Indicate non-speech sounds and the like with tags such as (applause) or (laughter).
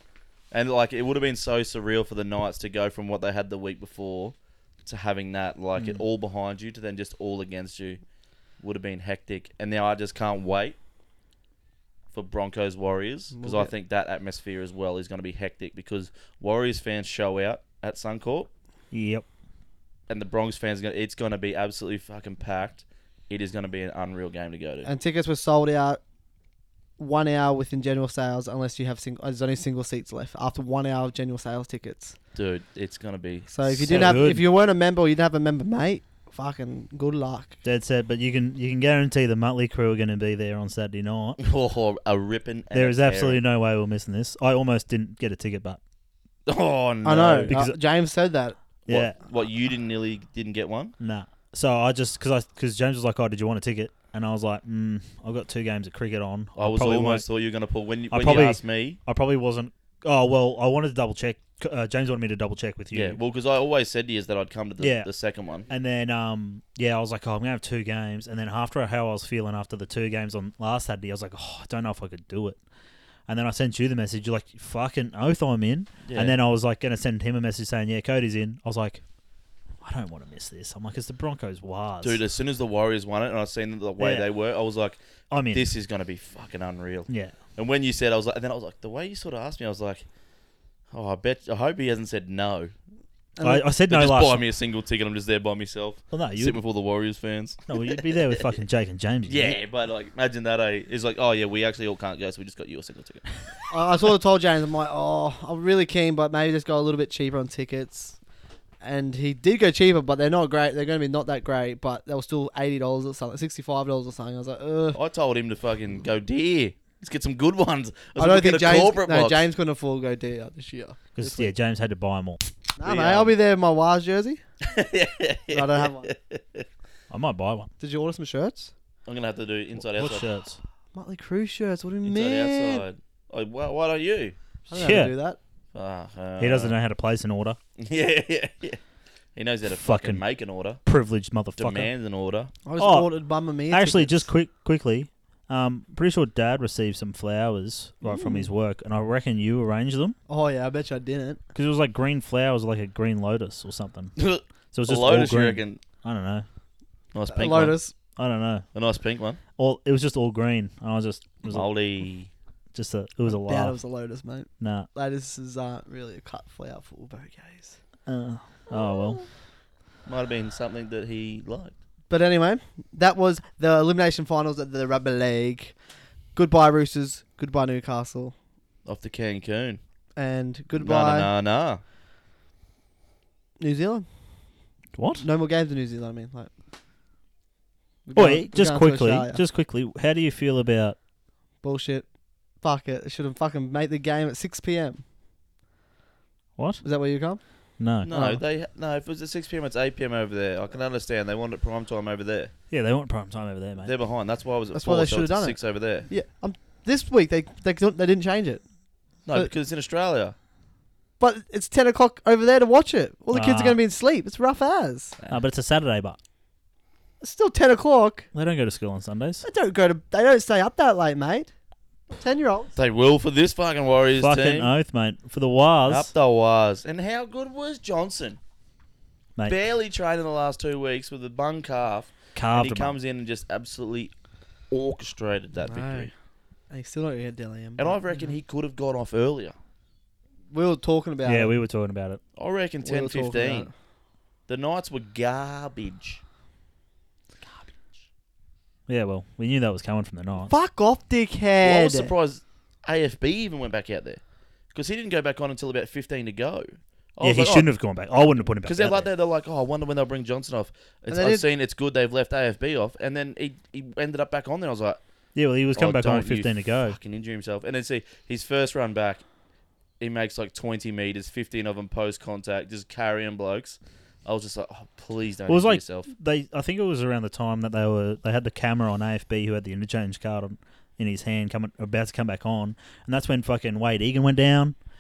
And like it would have been so surreal for the Knights to go from what they had the week before to having that like Mm. it all behind you to then just all against you would have been hectic. And now I just can't wait for Broncos Warriors because We'll I get- think that atmosphere as well is going to be hectic because Warriors fans show out at Suncorp Yep. and the Bronx fans going it's going to be absolutely fucking packed. It is going to be an unreal game to go to. and tickets were sold out one hour within general sales unless you have sing- uh, there's only single seats left after one hour of general sales tickets Dude, it's going to be so if you So didn't have good. if you weren't a member or you didn't have a member mate fucking good luck Dead set, but you can you can guarantee the Muttley crew are going to be there on Saturday night. Oh, a ripping. and there a is absolutely no way we're missing this. I almost didn't get a ticket, but tearing. (laughs) Oh no! i know because- uh, james said that What, yeah, What you didn't nearly didn't get one? nah. So I just because I because James was like, "Oh, did you want a ticket?" And I was like, mm, "I've got two games of cricket on." I was probably almost won't- thought you were gonna pull when you, I when probably- you asked me. I probably wasn't. Oh well, I wanted to double check. C- Uh, James wanted me to double check with you. Yeah, well, because I always said to you is that I'd come to the, Yeah. the second one. And then, um, yeah, I was like, oh, I'm gonna have two games. And then after how I was feeling after the two games on last Saturday, I was like, oh, I don't know if I could do it. And then I sent you the message. You're like, fucking oath, I'm in. Yeah. And then I was like, gonna send him a message saying, yeah, Cody's in. I was like, I don't want to miss this. I'm like, it's the Broncos was. Dude, as soon as the Warriors won it, and I seen the way Yeah. they were, I was like, I'm in. "This is gonna be fucking unreal." yeah, And when you said, I was like, and then I was like, the way you sort of asked me, I was like, "Oh, I bet. I hope he hasn't said no. And I, I said They no just last. buy me a single ticket. I'm just there by myself, Well, no, sitting you with all the Warriors fans." no, well, you'd be there with fucking Jake and James. you Yeah, but like, imagine that. Eh? It's like, oh yeah, we actually all can't go, so we just got you a single ticket. I, I sort of told james i'm like oh i'm really keen but maybe just go a little bit cheaper on tickets and he did go cheaper, but they're not great. They're going to be not that great, but they were still eighty dollars or something, sixty-five dollars or something. I was like, ugh. I told him to fucking go deer. Let's get some good ones. Let's I don't look at think a James. No, corporate box. James couldn't afford to go D out this year. Because yeah, James had to buy them all. No, The, mate, I'll um, be there in my Waz jersey. (laughs) Yeah, No, I don't have one. I might buy one. Did you order some shirts? I'm gonna have to do inside What outside. shirts? Motley Crue shirts. What do you Inside mean? outside. Oh, why, why don't you? I don't know how Shit. to do that. Fuck, uh, He doesn't know how to place an order. (laughs) Yeah, yeah, yeah. He knows how to fucking, Fucking make an order, Privileged motherfucker. demand an order. I just Oh, ordered Mamma Mia. Actually, tickets. just quick, quickly, um, pretty sure Dad received some flowers right from his work, and I reckon you arranged them Oh yeah, I bet you I didn't. because it was like green flowers, like a green lotus or something. a So (laughs) it was just all lotus, you green. reckon? I don't know. Nice A pink one. Lotus. I don't know. A nice pink one. All it was just all green. And I was just it was Oh. a, Moldy. just a it was a Doubt it laugh. was a Lotus, mate. Nah. Lotuses aren't really a cut flower for bouquets. Uh, oh well. Might have been something that he liked. But anyway, that was the elimination finals at the Rugby League. Goodbye Roosters. Goodbye Newcastle. Off to Cancun. And Nah, goodbye nah, nah. nah. New Zealand. What? No more games in New Zealand. I mean, like. We're going- we're Wait, just going to quickly, Australia. just quickly. How do you feel about? bullshit. Fuck it. Should have fucking made the game at 6 p.m. What? Is that where you come? No. No, Oh. they no. If it was at six pm, it's eight pm over there. I can understand they want it prime time over there. Yeah, they want prime time over there, mate. They're behind. That's why I was at That's why four. they so should it's have at done it. six over there. Yeah. Um, this week they they don't- they didn't change it, No, But- because it's in Australia. but it's 10 o'clock over there to watch it. All the kids Ah. are going to be in sleep. It's rough as. Uh, but it's a Saturday, but It's still 10 o'clock. they don't go to school on Sundays. They don't go to. They don't stay up that late, mate. 10 year olds. They will for this fucking Warriors Fucking team. oath, mate. For the Up Wars, the was. And how good was Johnson? mate. Barely trained in the last two weeks with a bung calf, and carved he 'em up. comes in and just absolutely orchestrated that No. victory. And he's still not going to get Dillian. And I reckon he could have got off earlier. We were talking about Yeah, it. we were talking about it. I reckon We were ten talking fifteen. about it. The Knights were garbage. Yeah, well, we knew that was coming from the Knights. Fuck off, dickhead. Well, I was surprised AFB even went back out there because he didn't go back on until about 15 to go. I Yeah, was he like, oh. shouldn't have gone back. I wouldn't have put him back. Because they're out like there. that. They're like, oh, I wonder when they'll bring Johnson off. It's, they I've did- seen it's good. They've left AFB off, and then he, he ended up back on there. I was like, Yeah, well, he was coming "Oh, back on don't with 15 to you go. Fucking injure himself, and then see his first run back. He makes like 20 meters, 15 of them post contact, just carrying blokes. I was just like, oh, please don't It was injure like- yourself. They, I think it was around the time that they were they had the camera on AFB who had the interchange card on, in his hand, coming about to come back on, and that's when fucking Wade Egan went down.